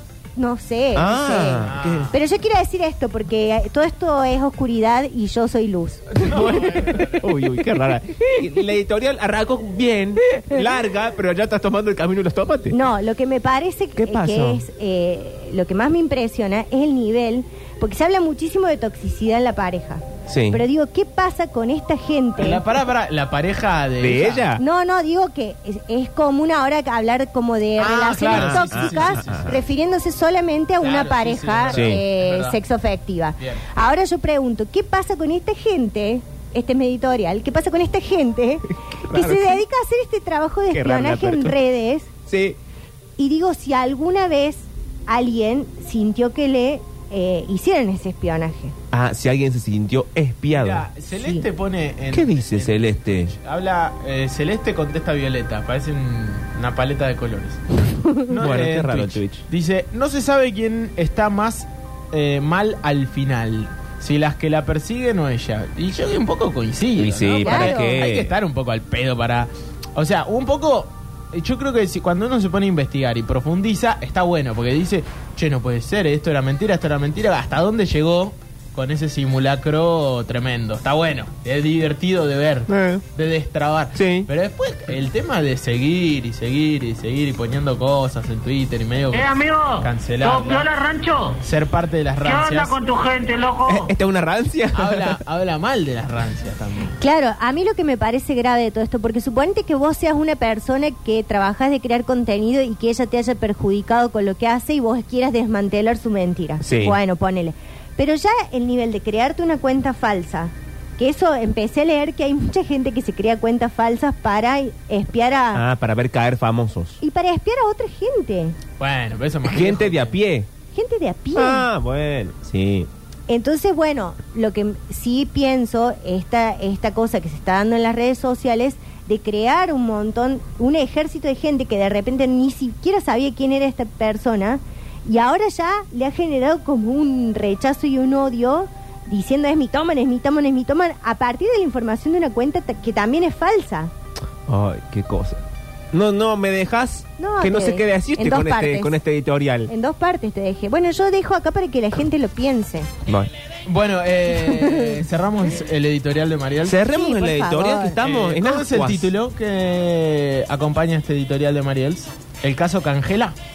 No sé, no sé. Ah, sé. ¿qué? Pero yo quiero decir esto porque eh, todo esto es oscuridad y yo soy luz. eh. uy, uy, qué rara. Y La editorial arrancó bien, larga, pero ya estás tomando el camino de los tomates. No, lo que me parece que, ¿Qué pasó? que es eh, lo que más me impresiona es el nivel, porque se habla muchísimo de toxicidad en la pareja. Sí. Pero digo, ¿qué pasa con esta gente? La, Ah. pará, pará, la pareja de, ¿De ella? No, no, digo que es, es común ahora hablar como de Ah, relaciones claro, sí, sí, tóxicas, sí, sí, sí. refiriéndose solamente a Claro, una sí, pareja sí, es verdad, eh, es verdad. sexoafectiva. Bien. Ahora yo pregunto, ¿qué pasa con esta gente? Este es mi editorial. ¿Qué pasa con esta gente que raro se que- dedica a hacer este trabajo de Qué raro la espionaje en apertura. redes? Sí. Y digo, si alguna vez alguien sintió que le eh, hicieron ese espionaje. Ah, si alguien se sintió espiado. Mira, Celeste pone en- ¿Qué dice en- Celeste? Habla eh, Celeste contesta Violeta, parece un- una paleta de colores. Bueno, eh, qué en raro Twitch. Dice, no se sabe quién está más eh, mal al final. Si las que la persiguen o ella. Y yo un poco coincido. Y sí, ¿no? ¿para Porque qué? Hay que estar un poco al pedo para. O sea, un poco. Yo creo que si, cuando uno se pone a investigar y profundiza, está bueno, porque dice, che, no puede ser, esto era mentira, esto era mentira, ¿hasta dónde llegó con ese simulacro tremendo? Está bueno, es divertido de ver Eh. de destrabar. Sí. Pero después el tema de seguir y seguir y seguir y poniendo cosas en Twitter y medio Eh, amigo. Cancelarla. No, piola rancho. ser parte de las ¿Qué onda rancias. con tu gente, Oh. loco? Eh, ¿Esta es una rancia? Habla, habla mal de las rancias también. Claro, a mí lo que me parece grave de todo esto, porque suponete que vos seas una persona que trabajas de crear contenido y que ella te haya perjudicado con lo que hace y vos quieras desmantelar su mentira. Sí. Bueno, ponele. Pero ya el nivel de crearte una cuenta falsa, que eso empecé a leer que hay mucha gente que se crea cuentas falsas para espiar a... Ah, para ver caer famosos. Y para espiar a otra gente, Bueno, pero eso es más Gente de viejo a pie. gente de a pie. Ah, bueno. Sí. Entonces, bueno, lo que m- sí pienso, esta, esta cosa que se está dando en las redes sociales, de crear un montón, un ejército de gente que de repente ni siquiera sabía quién era esta persona, y ahora ya le ha generado como un rechazo y un odio, diciendo es mitoman, es mitoman, es mitoman, a partir de la información de una cuenta ta- que también es falsa. Ay, qué cosa. No, no, me dejas No, que no te sé de- qué en decirte dos con este, partes. con este editorial. En dos partes te dejé. Bueno, yo dejo acá para que la gente lo piense. Bueno. Bueno, eh, cerramos el editorial de Mariel. Cerremos Sí, en por la editorial favor. que estamos Eh, en ¿Cuál es el ascuas. título que acompaña este editorial de Mariel? ¿El caso Cangela?